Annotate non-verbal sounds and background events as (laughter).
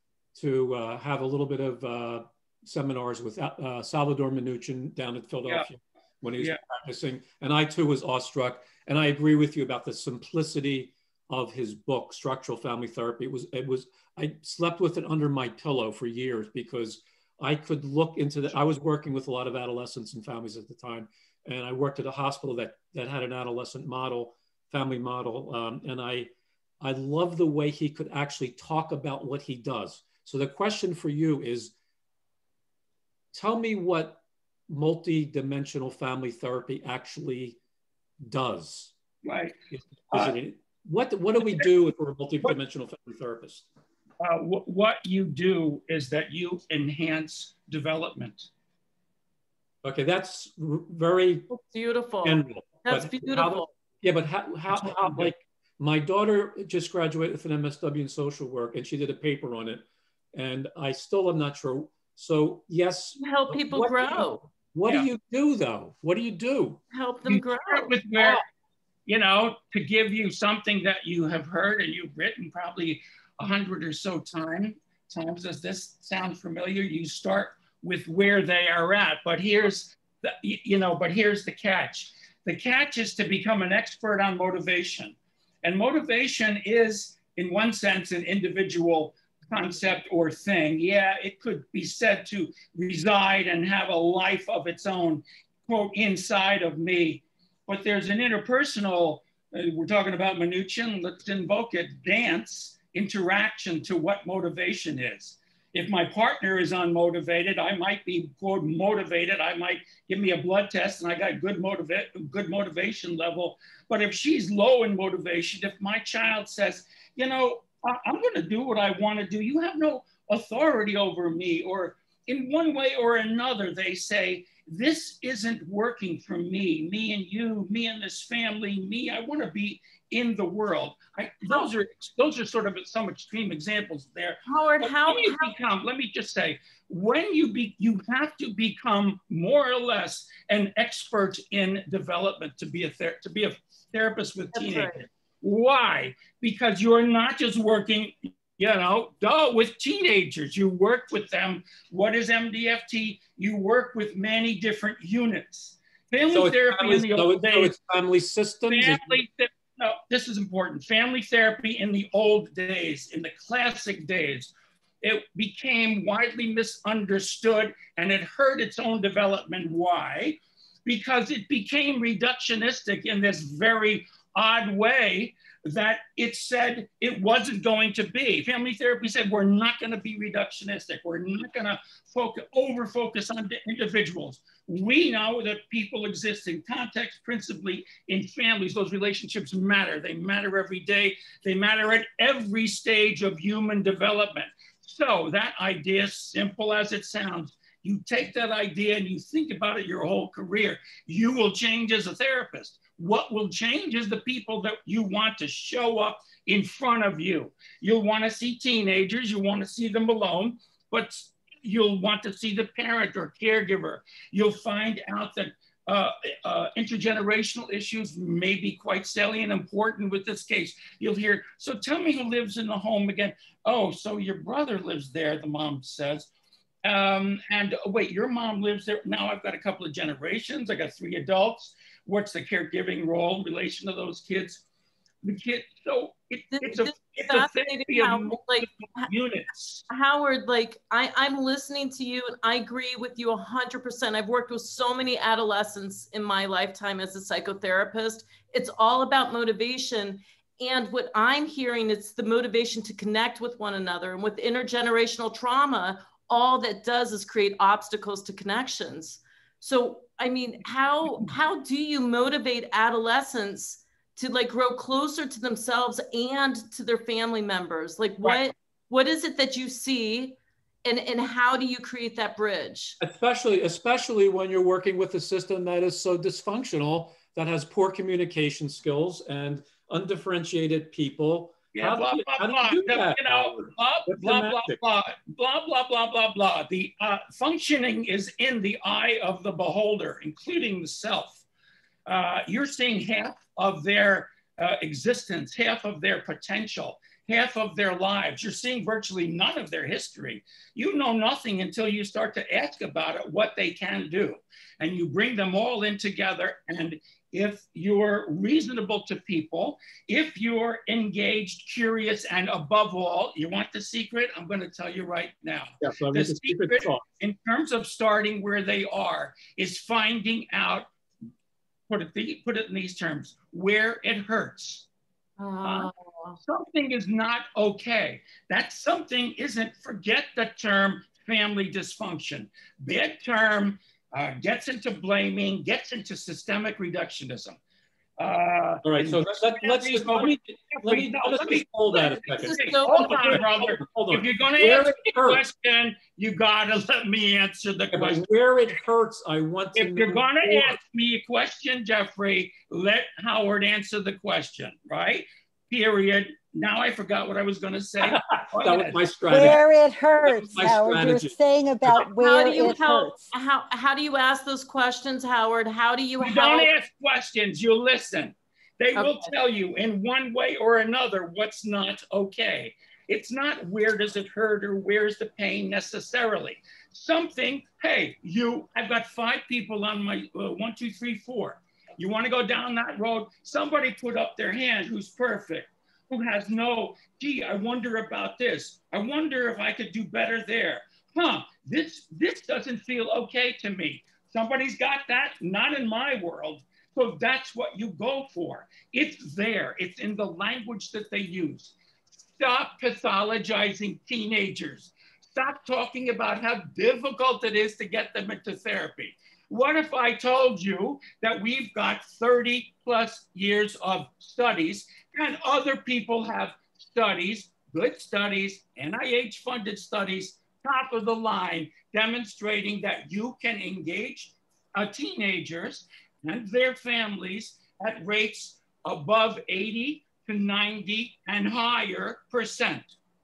to uh, have a little bit of uh, seminars with uh, Salvador Minuchin down at Philadelphia yeah. when he was yeah. practicing. And I too was awestruck. And I agree with you about the simplicity of his book, Structural Family Therapy. It was, it was, I slept with it under my pillow for years because I could look into that. I was working with a lot of adolescents and families at the time. And I worked at a hospital that, that had an adolescent model, family model. Um, and I, I love the way he could actually talk about what he does. So the question for you is, tell me what multi-dimensional family therapy actually does. Right. Is, is uh, it, what, what do we do if we're a multi-dimensional family therapist? Uh, what you do is that you enhance development. Okay, that's very beautiful. General. That's beautiful. How, yeah, but how, how, how like my daughter just graduated with an MSW in social work and she did a paper on it and I still am not sure. So yes, help people what grow. Do you, what yeah. do you do though? What do you do? Help them you grow. With where, you know, to give you something that you have heard and you've written probably a hundred or so time, times. Does this sound familiar? You start with where they are at. But here's the, you know, but here's the catch. The catch is to become an expert on motivation. And motivation is in one sense, an individual concept or thing. Yeah, it could be said to reside and have a life of its own, quote, inside of me. But there's an interpersonal, uh, we're talking about Minuchin, let's invoke it, dance, interaction to what motivation is. If my partner is unmotivated, I might be quote motivated. I might give me a blood test and I got good motiva- good motivation level. But if she's low in motivation, if my child says, you know, I'm going to do what I want to do. You have no authority over me. Or in one way or another, they say, this isn't working for me, me and you, me and this family, me. I want to be in the world. I, those are those are sort of some extreme examples there. Howard, how, when you how become, let me just say, when you be, you have to become more or less an expert in development to be a ther- to be a therapist with teenagers. Right. Why? Because you're not just working, you know, with teenagers. You work with them. What is MDFT? You work with many different units. Family so therapy family, in the old days. So it's family systems. Family, no, this is important. Family therapy in the old days, in the classic days, it became widely misunderstood and it hurt its own development. Why? Because it became reductionistic in this very odd way that it said it wasn't going to be. Family therapy said, we're not going to be reductionistic. We're not going to focus, over focus on individuals. We know that people exist in context, principally in families. Those relationships matter. They matter every day. They matter at every stage of human development. So that idea, simple as it sounds, you take that idea and you think about it your whole career, you will change as a therapist. What will change is the people that you want to show up in front of you. You'll want to see teenagers, you want to see them alone, but you'll want to see the parent or caregiver. You'll find out that uh, uh, intergenerational issues may be quite salient and important with this case. You'll hear, so tell me who lives in the home again. Oh, so your brother lives there, the mom says. Um, and oh, wait, your mom lives there. Now I've got a couple of generations. I got three adults. What's the caregiving role, in relation to those kids? The kid. So it, it's a it's a therapy how, of like units. Howard, like I, I'm listening to you and I agree with you hundred percent. I've worked with so many adolescents in my lifetime as a psychotherapist. It's all about motivation. And what I'm hearing is the motivation to connect with one another and with intergenerational trauma all that does is create obstacles to connections. So, I mean, how how do you motivate adolescents to like grow closer to themselves and to their family members? Like what right. what is it that you see and and how do you create that bridge? Especially especially when you're working with a system that is so dysfunctional that has poor communication skills and undifferentiated people yeah, blah, blah, blah. You, you know, blah, blah, blah, blah, blah, blah, blah, blah, blah. The uh, functioning is in the eye of the beholder, including the self. Uh, you're seeing half of their uh, existence, half of their potential, half of their lives. You're seeing virtually none of their history. You know nothing until you start to ask about it, what they can do. And you bring them all in together and if you're reasonable to people, if you're engaged, curious, and above all, you want the secret, I'm going to tell you right now. Yeah, so the secret, in terms of starting where they are, is finding out, put it, the, put it in these terms, where it hurts. Uh, something is not okay. That something isn't, forget the term family dysfunction. Bad term, uh, gets into blaming, gets into systemic reductionism. Uh, All right, so let, let, let's just, let me, let me, no, let me hold that a second. Hold on, brother. Hold on. If you're going to answer the question, you got to let me answer the yeah, question. Where it hurts, I want to If you're going to ask me a question, Jeffrey, let Howard answer the question, right? Period. Now I forgot what I was going to say. (laughs) that was my strategy. Where it hurts, Howard. Strategy. You're saying about where how do you, it how, hurts. How, how do you ask those questions, Howard? How do you, you don't ask questions, you listen. They okay. will tell you in one way or another what's not okay. It's not where does it hurt or where's the pain necessarily. Something, hey, you, I've got five people on my uh, one, two, three, four. You want to go down that road? Somebody put up their hand who's perfect who has no, gee, I wonder about this. I wonder if I could do better there. Huh, this, this doesn't feel okay to me. Somebody's got that, not in my world. So that's what you go for. It's there, it's in the language that they use. Stop pathologizing teenagers. Stop talking about how difficult it is to get them into therapy. What if I told you that we've got 30 plus years of studies and other people have studies, good studies, NIH funded studies, top of the line, demonstrating that you can engage uh, teenagers and their families at rates above 80 to 90 and higher percent.